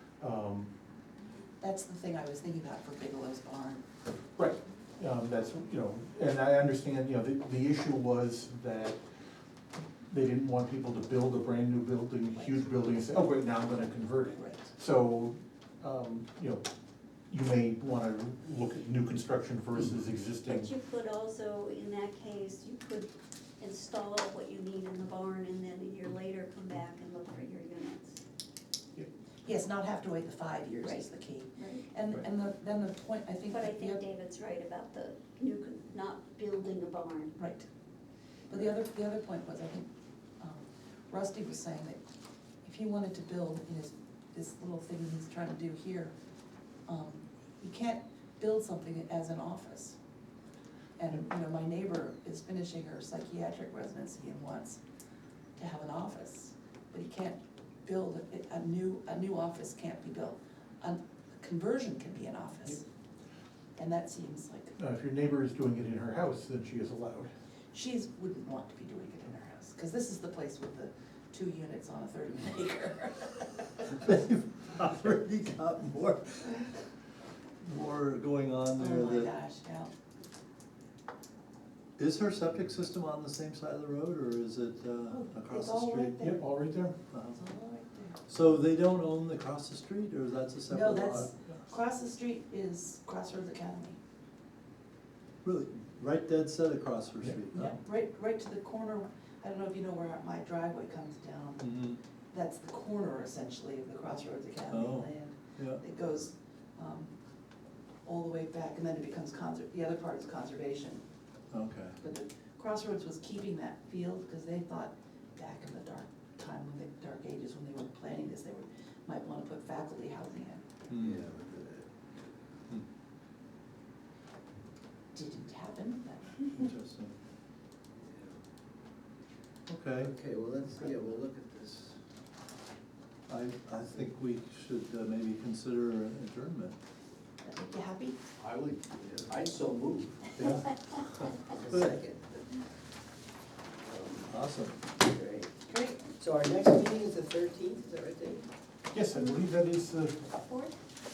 um, That's the thing I was thinking about for Bigelow's barn. Right, um, that's, you know, and I understand, you know, the, the issue was that they didn't want people to build a brand new building, huge building, and say, oh, great, now I'm gonna convert it. Right. So, um, you know, you may wanna look at new construction versus existing. But you could also, in that case, you could install what you need in the barn and then a year later come back and look for your units. Yes, not have to wait the five years is the key. And, Right. and the, then the point, I think. But I that the think oth- David's right about the new, con- not building a barn. Right. But the other, the other point was, I think um, Rusty was saying that if he wanted to build in his, this little thing he's trying to do here, um, you can't build something as an office. And, you know, my neighbor is finishing her psychiatric residency and wants to have an office, but he can't build, a- a new, a new office can't be built. A conversion can be an office. And that seems like. Now, Uh, if your neighbor is doing it in her house, then she is allowed. She's, wouldn't want to be doing it in her house, because this is the place with the two units on a thirty acre. They've already got more, more going Oh on my there that, gosh, yeah. is her septic system on the same side of the road, or is it Oh, uh, across it's the all street? right there. Yep, all right there. Uh-huh. It's all right So they don't own the across the street, or that's a there. separate No, lot? that's, across the street is Crossroads Academy. Really, right dead set across her Yeah. street? Yeah, right, right to the corner, I don't know if you know where my driveway comes down, Mm-hmm, that's the corner essentially of the Crossroads Academy Oh. land. yeah, It goes, um, all the way back, and then it becomes conser, the other part is conservation. okay. But the Crossroads was keeping that field because they thought back in the dark time, when the dark ages, when they were planning this, they were, might wanna put faculty housing in. Hmm. Hmm, Didn't happen, but Interesting. Okay, Okay, well, let's, yeah, we'll look at this. I, I think we should uh, maybe consider an adjournment. that make you happy? I would, I so move. Second. Um, Awesome. Great. Great. So our next meeting is the thirteenth, is that right, Dave? Yes, I believe that is, uh, Fourth?